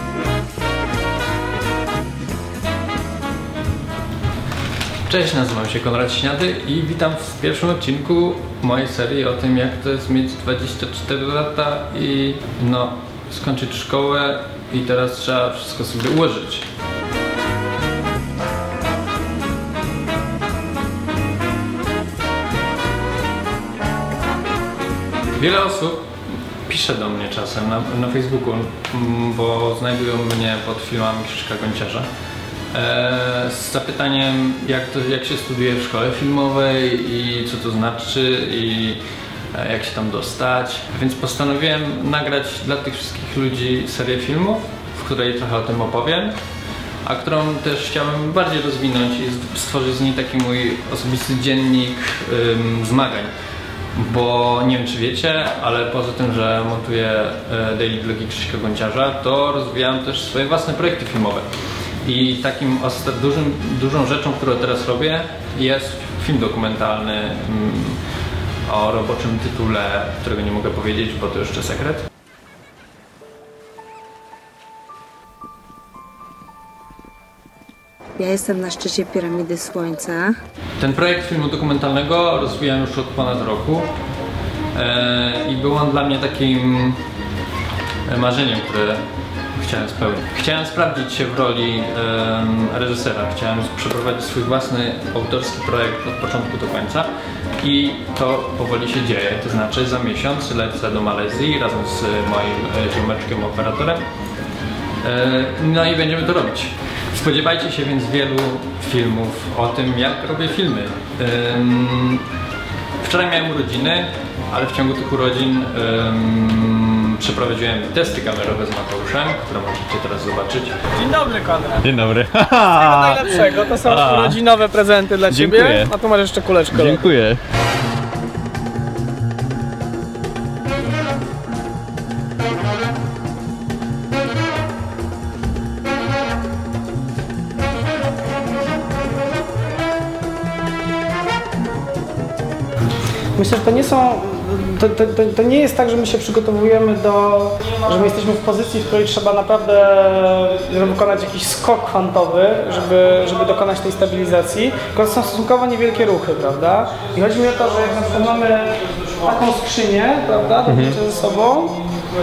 Cześć, nazywam się Konrad Śniady i witam w pierwszym odcinku mojej serii o tym, jak to jest mieć 24 lata i no, skończyć szkołę i teraz trzeba wszystko sobie ułożyć. Wiele osób pisze do mnie czasem na, na Facebooku, bo znajdują mnie pod filmami Krzyszka Gonciarza e, z zapytaniem, jak, to, jak się studiuje w szkole filmowej i co to znaczy i e, jak się tam dostać. Więc postanowiłem nagrać dla tych wszystkich ludzi serię filmów, w której trochę o tym opowiem, a którą też chciałem bardziej rozwinąć i stworzyć z niej taki mój osobisty dziennik ym, zmagań. Bo nie wiem czy wiecie, ale poza tym, że montuję e, daily vlogi Krzyśka Gonciarza, to rozwijam też swoje własne projekty filmowe. I takim dużym, dużą rzeczą, którą teraz robię, jest film dokumentalny mm, o roboczym tytule, którego nie mogę powiedzieć, bo to jeszcze sekret. Ja jestem na szczycie piramidy Słońca. Ten projekt filmu dokumentalnego rozwijam już od ponad roku e, i był on dla mnie takim e, marzeniem, które chciałem spełnić. Chciałem sprawdzić się w roli reżysera, chciałem przeprowadzić swój własny autorski projekt od początku do końca i to powoli się dzieje, to znaczy za miesiąc lecę do Malezji razem z moim e, ziomeczkiem operatorem No i będziemy to robić. Spodziewajcie się więc wielu filmów o tym, jak robię filmy. Ym, Wczoraj miałem urodziny, ale w ciągu tych urodzin ym, przeprowadziłem testy kamerowe z Mateuszem, które możecie teraz zobaczyć. Dzień dobry Konrad. Dzień dobry. Najlepszego, to są A. urodzinowe prezenty dla Dziękuję. Ciebie. A tu masz jeszcze kuleczkę. Dziękuję. To nie są. To, to, to, nie jest tak, że my się przygotowujemy do. że my jesteśmy w pozycji, w której trzeba naprawdę wykonać jakiś skok kwantowy, żeby, żeby dokonać tej stabilizacji. Tylko to są stosunkowo niewielkie ruchy, prawda? I chodzi mi o to, że jak na przykład mamy taką skrzynię, prawda, bycia ze sobą,